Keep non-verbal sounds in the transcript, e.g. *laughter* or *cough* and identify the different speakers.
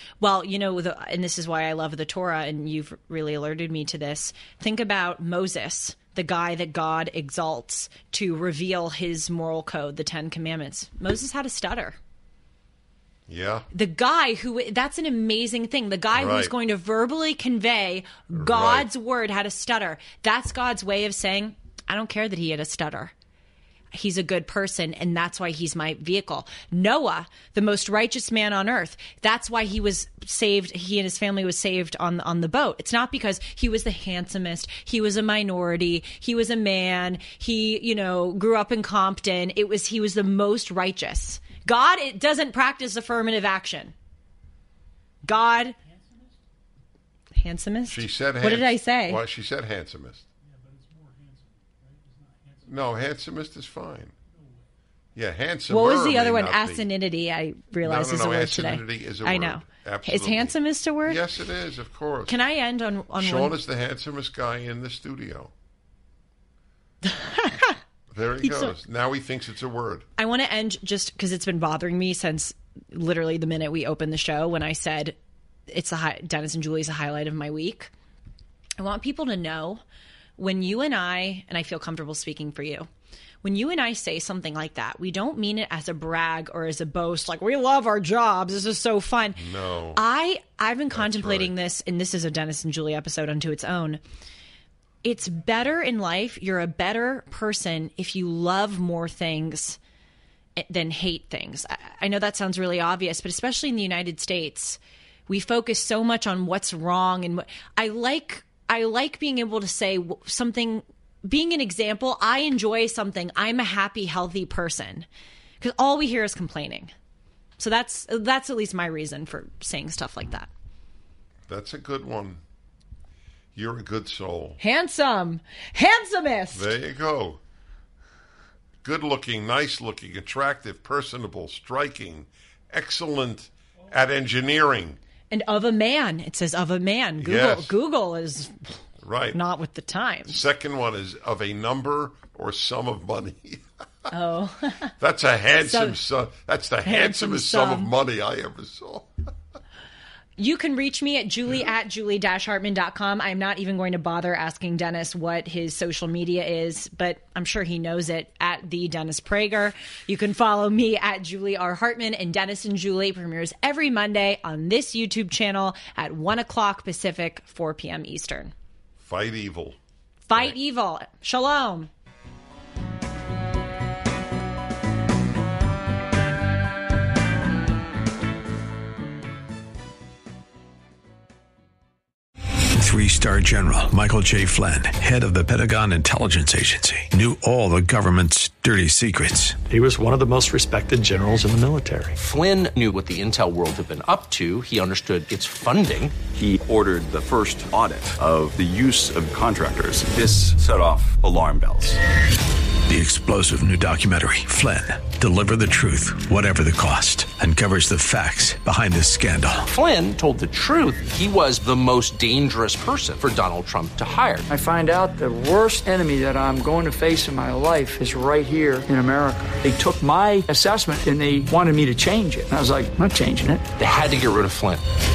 Speaker 1: Well, you know, the, and this is why I love the Torah, and you've really alerted me to this. Think about Moses, the guy that God exalts to reveal his moral code, the Ten Commandments. Moses had a stutter.
Speaker 2: Yeah.
Speaker 1: The guy who, that's an amazing thing. The guy who's going to verbally convey God's word had a stutter. That's God's way of saying, I don't care that he had a stutter. He's a good person, and that's why he's my vehicle. Noah, the most righteous man on earth, that's why he was saved. He and his family was saved on on the boat. It's not because he was the handsomest. He was a minority. He was a man. He, you know, grew up in Compton. It was he was the most righteous. God it doesn't practice affirmative action. God, handsomest. handsomest?
Speaker 2: She said.
Speaker 1: What did I say?
Speaker 2: Well, she said handsomest. Yeah, but it's more handsome, right? it's handsomest. No, handsomest is fine. Yeah, handsome.
Speaker 1: What was the other one? Asininity. I realized
Speaker 2: No, no,
Speaker 1: is a
Speaker 2: no,
Speaker 1: word today.
Speaker 2: asininity is a
Speaker 1: I
Speaker 2: word.
Speaker 1: know.
Speaker 2: Absolutely.
Speaker 1: Is handsomest a word?
Speaker 2: Yes, it is. Of course.
Speaker 1: Can I end on on
Speaker 2: Sean
Speaker 1: one?
Speaker 2: is the handsomest guy in the studio. *laughs* there he goes. now he thinks it's a word.
Speaker 1: I want to end just because it's been bothering me since literally the minute we opened the show when I said it's a high, Dennis and Julie's a highlight of my week. I want people to know when you and I, and I feel comfortable speaking for you, when you and I say something like that, we don't mean it as a brag or as a boast, like we love our jobs. This is so fun.
Speaker 2: No.
Speaker 1: I I've been contemplating
Speaker 2: right.
Speaker 1: this, and this is a Dennis and Julie episode unto its own. It's better in life. You're a better person if you love more things than hate things. I, know that sounds really obvious, but especially in the United States, we focus so much on what's wrong and I like I like being able to say something being an example, I enjoy something. I'm a happy, healthy person. Cuz all we hear is complaining. So that's that's at least my reason for saying stuff like that.
Speaker 2: That's a good one. You're a good soul.
Speaker 1: Handsome. Handsomest.
Speaker 2: There you go. Good looking, nice looking, attractive, personable, striking, excellent at engineering.
Speaker 1: And of a man. It says of a man. Google
Speaker 2: Yes.
Speaker 1: Google is
Speaker 2: Right.
Speaker 1: not with the times.
Speaker 2: Second one is of a number or sum of money. *laughs*
Speaker 1: Oh.
Speaker 2: That's a *laughs* handsome
Speaker 1: So-
Speaker 2: sum. That's the
Speaker 1: Handsome
Speaker 2: handsomest sum of money I ever saw. *laughs*
Speaker 1: You can reach me at julie at julie-hartman.com. I'm not even going to bother asking Dennis what his social media is, but I'm sure he knows it at the Dennis Prager. You can follow me at Julie R. Hartman and Dennis and Julie premieres every Monday on this YouTube channel at 1 o'clock Pacific, 4 p.m. Eastern.
Speaker 2: Fight evil.
Speaker 1: Fight evil. Shalom.
Speaker 3: Three star general Michael J. Flynn, head of the Pentagon Intelligence Agency, knew all the government's dirty secrets.
Speaker 4: He was one of the most respected generals in the military.
Speaker 5: Flynn knew what the intel world had been up to. He understood its funding.
Speaker 6: He ordered the first audit of the use of contractors. This set off alarm bells.
Speaker 3: The explosive new documentary, Flynn, Deliver the Truth, Whatever the Cost, uncovers the facts behind this scandal.
Speaker 5: Flynn told the truth. He was the most dangerous person for Donald Trump to hire.
Speaker 7: I find out the worst enemy that I'm going to face in my life is right here in America. They took my assessment and they wanted me to change it. And I was like, I'm not changing it.
Speaker 5: They had to get rid of Flynn.